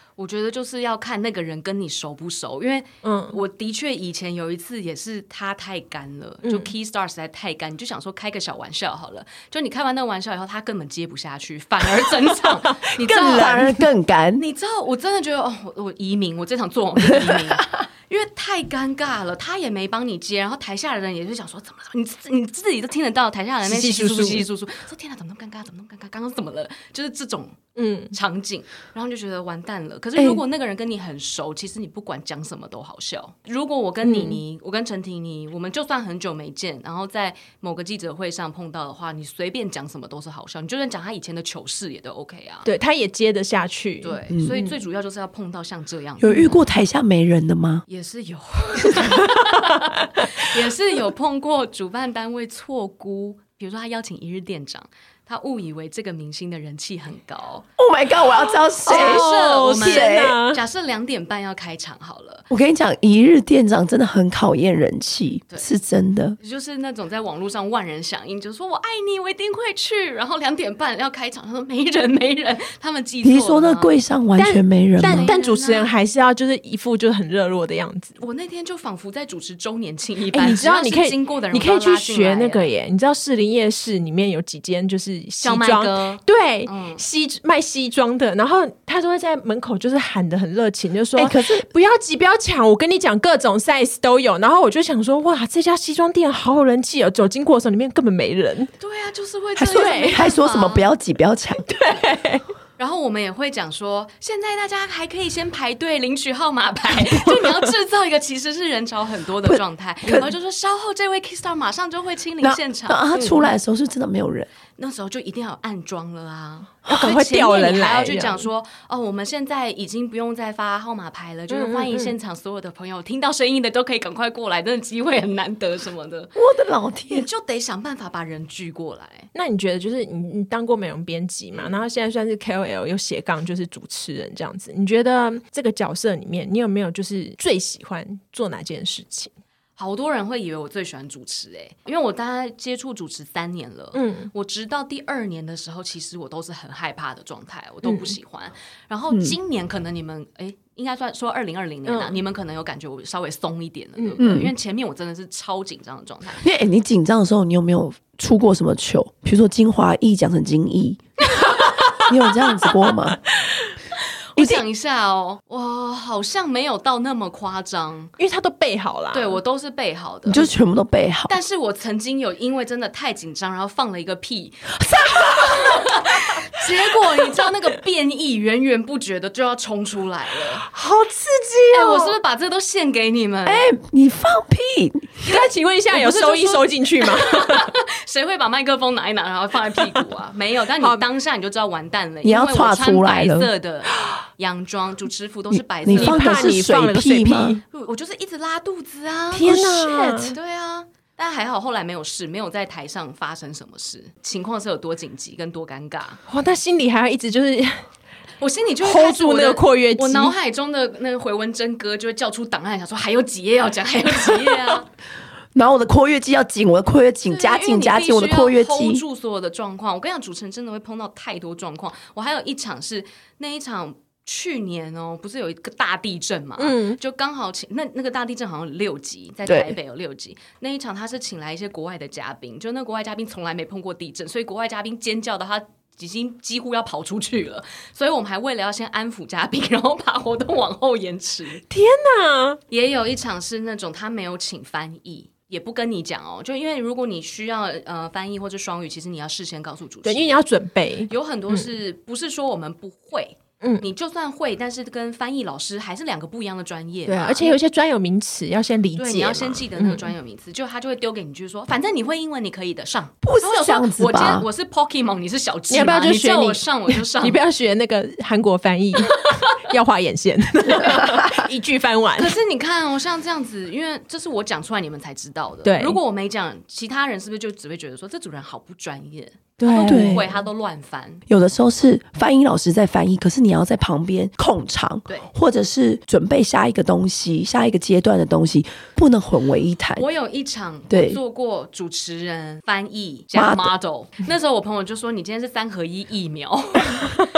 我觉得就是要看那个人跟你熟不熟，因为嗯，我的确以前有一次也是他太干了，就 Key Star 实在太干，你就想说开个小玩笑好了。就你开完那个玩笑以后，他根本接不下去，反而整场你知道更反而更 干。你知道，我真的觉得哦，我我移民，我这场做完我就移民， 因为太尴尬了，他也没帮你接，然后台下的人也是想说怎么了，你自你自己都听得到台下人那稀稀疏疏稀稀疏疏，说天哪，怎么那么尴尬，怎么那么尴尬，刚刚怎么了？就是这种嗯场景，然后就觉得完蛋了。可是哎如果那个人跟你很熟，其实你不管讲什么都好笑。如果我跟嗯你你，我跟陈婷妮，我们就算很久没见，然后在某个记者会上碰到的话，你随便讲什么都是好笑，你就算讲他以前的糗事也都 OK 啊。对，他也接得下去，对，所嗯以最主要就是要碰到像这样的有遇过台下没人的吗？也是有， 也是有碰过主办单位错估，比如说他邀请一日店长，他误以为这个明星的人气很高。 Oh my god！我要知道谁。假设我们天哪假设两点半要开场好了。我跟你讲，一日店长真的很考验人气，对是真的。就是那种在网络上万人响应，就是说我爱你，我一定会去。然后两点半要开场，他说没人，没人，他们记错了你吗。是说那柜上完全没人啊但吗？但主持人还是要就是一副就是很热络的样子。我那天就仿佛在主持周年庆一哎、般，你知道你只要可是以经过的人，你我可以都要去拉进学来那个了耶。你知道士林夜市里面有几间就是西小麦装。哥，对，嗯西卖西装的，然后他都会在门口就是喊的很热情，就说、哎可是不要急，不要抢，我跟你讲各种 size 都有。然后我就想说，哇，这家西装店好有人气哦，走经过的时候里面根本没人，对啊，就是会还这说样还说什么不要？要挤，不要 抢，然后我们也会讲说，现在大家还可以先排队领取号码 牌，啊就你要制造一个其实是人潮很多的状态，然后就说稍后这位 Kistar 马上就会亲临然后现然场，嗯后他出来的时候是真的没有人，那时候就一定要有暗装了 啊。要赶快调前面人你来。还要去啊讲说哦，我们现在已经不用再发号码牌嗯了，就是欢迎现场所有的朋友，听到声音的都可以赶快过来，真的机会很难得什么的，我的老你天！就得想办法把人聚过来。那你觉得就是你你当过美容编辑嘛，然后现在算是 KOL 又斜杠就是主持人这样子，你觉得这个角色里面你有没有就是最喜欢做哪件事情？好多人会以为我最喜欢主持、欸，因为我大概接触主持三年了，嗯，我直到第二年的时候，其实我都是很害怕的状态，我都不喜欢。然后今年可能你们哎。诶应该算说二零二零年了、嗯你们可能有感觉我稍微松一点了，对不对？因为前面我真的是超紧张的状态，因为、哎你紧张的时候，你有没有出过什么糗？比如说精华液讲成精 液，你有这样子过吗？我想一下哦，我好像没有到那么夸张，因为他都备好了，对我都是备好的。你就全部都备好。但是我曾经有因为真的太紧张，然后放了一个 屁，结果你知道那个变异源源不绝的就要冲出来了。好刺激哎、哦！我是不是把这都献给你们？哎、你放屁！那请问一下，有我不是收音就说收进去 吗？谁会把麦克风拿一拿，然后放在屁股啊？没有，但你好当下你就知道完蛋了，你要因为我岔穿出来白了色的洋装，主持服都是白色你的放的怕是你放水了个水屁屁吗？我我就是一直拉肚子啊！天哪 Oh, shit！对啊，但还好后来没有事，没有在台上发生什么事，情况是有多紧急跟多尴尬，哇，他心里还要一直就是我心里就会 hold 住那个扩括约肌我脑海中的那个回文真歌就会叫出档案，想说还有几页要讲，还有几页啊！然后我的括约肌要紧，我的括约紧加紧加紧，我的括约，hold 肌。住所有的状况。我跟你讲，主持人真的会碰到太多状况。我还有一场是那一场。去年哦，不是有一个大地震嘛？嗯，就刚好请那那个大地震好像有六级，在对台北有六级。那一场他是请来一些国外的嘉宾，就那国外嘉宾从来没碰过地震，所以国外嘉宾尖叫到他已经几乎要跑出去了。所以我们还为了要先安抚嘉宾，然后把活动往后延迟。啊，也有一场是那种他没有请翻译，也不跟你讲哦，就因为如果你需要呃翻译或者双语，其实你要事先告诉主持对，因为人。你要准备，有很多是、不是说我们不会，嗯你就算会，但是跟翻译老师还是两个不一样的专业嘛，对啊，而且有一些专有名词要先理解嘛，嗯对你要先记得那个专有名词，就他就会丢给你，就是说反正你会英文，你可以的上。不是然后我这样说子我今吧天？我是 Pokemon，你是小智你要不要吗就你学叫你我上我就 上，你不要学那个韩国翻译， 要画眼 线， 一句翻完。可是你看哦，像这样子，因为这是我讲出来，你们才知道的。对如果我没讲，其他人是不是就只会觉得说这主人好不专业，哦对不会，他都乱翻。有的时候是翻译老师在翻译，可是你要在旁边控场，对或者是准备下一个东西、下一个阶段的东西，不能混为一谈。我有一场对我做过主持人、翻译加 model，那时候我朋友就说你今天是三合一疫苗，